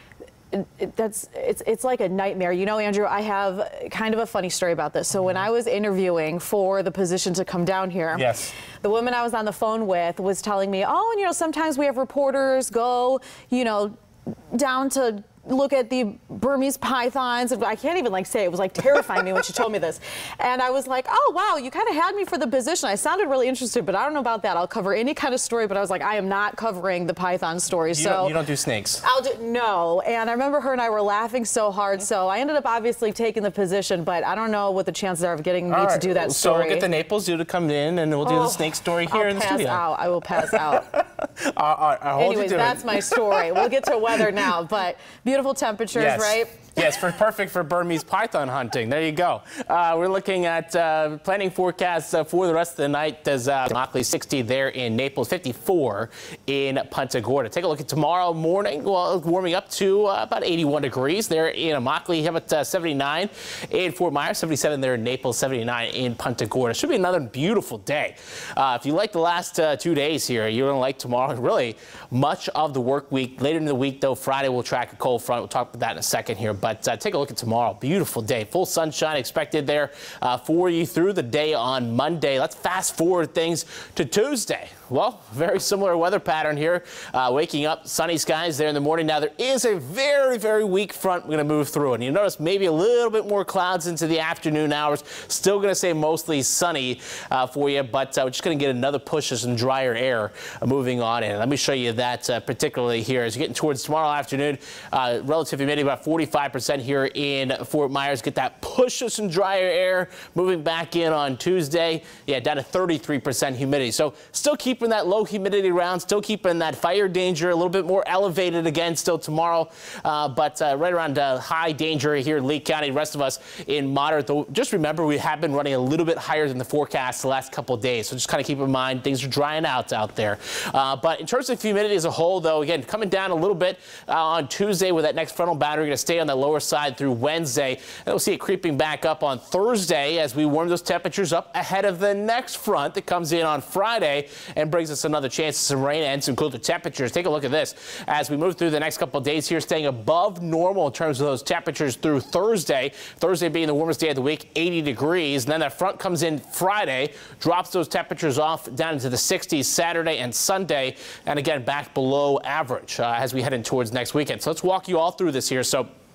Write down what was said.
It, that's it's it's like a nightmare. You know, Andrew, I have kind of a funny story about this. So when mm-hmm. I was interviewing for the position to come down here, yes. the woman I was on the phone with was telling me, "Oh, and you know, sometimes we have reporters go, you know, down to look at the Burmese pythons. I can't even like say it. it was like terrifying me when she told me this. And I was like, oh wow, you kind of had me for the position. I sounded really interested, but I don't know about that. I'll cover any kind of story, but I was like, I am not covering the python story. You so don't, you don't do snakes. I'll do no. And I remember her and I were laughing so hard. So I ended up obviously taking the position, but I don't know what the chances are of getting me right. to do that so story. So we'll get the Naples Zoo to come in, and we'll do oh, the snake story here I'll in the studio. Out. I will pass out. Anyways, that's my story. We'll get to weather now, but beautiful temperatures, yes. right? yes, for perfect for Burmese python hunting. There you go. Uh, we're looking at uh, planning forecasts uh, for the rest of the night. There's uh, Immokalee 60 there in Naples, 54 in Punta Gorda. Take a look at tomorrow morning. Well, warming up to uh, about 81 degrees there in Immokalee. How about uh, 79 in Fort Myers, 77 there in Naples, 79 in Punta Gorda. Should be another beautiful day. Uh, if you like the last uh, two days here, you're going to like tomorrow. Really, much of the work week. Later in the week, though, Friday we'll track a cold front. We'll talk about that in a second here. But uh, take a look at tomorrow. Beautiful day. Full sunshine expected there uh, for you through the day on Monday. Let's fast forward things to Tuesday. Well, very similar weather pattern here. Uh, waking up, sunny skies there in the morning. Now, there is a very, very weak front going to move through. And you notice maybe a little bit more clouds into the afternoon hours. Still going to stay mostly sunny uh, for you, but uh, we're just going to get another push of some drier air uh, moving on in. Let me show you that uh, particularly here. As you're getting towards tomorrow afternoon, uh, relative humidity about 45% here in Fort Myers. Get that push of some drier air moving back in on Tuesday. Yeah, down to 33% humidity. So still keeping that low humidity around, still keeping that fire danger a little bit more elevated again still tomorrow, uh, but uh, right around uh, high danger here in Lee County. The rest of us in moderate. Though, just remember, we have been running a little bit higher than the forecast the last couple days, so just kind of keep in mind things are drying out out there. Uh, but in terms of humidity as a whole, though, again, coming down a little bit uh, on Tuesday with that next frontal boundary, going to stay on the lower side through Wednesday. And we'll see it creeping back up on Thursday as we warm those temperatures up ahead of the next front that comes in on Friday and brings us another chance of some rain and some cooler temperatures. Take a look at this as we move through the next couple days here, staying above normal in terms of those temperatures through Thursday. Thursday being the warmest day of the week, 80 degrees. And then that front comes in Friday, drops those temperatures off down into the 60s Saturday and Sunday, and again back below average uh, as we head in towards next weekend. So let's walk you all through this here. So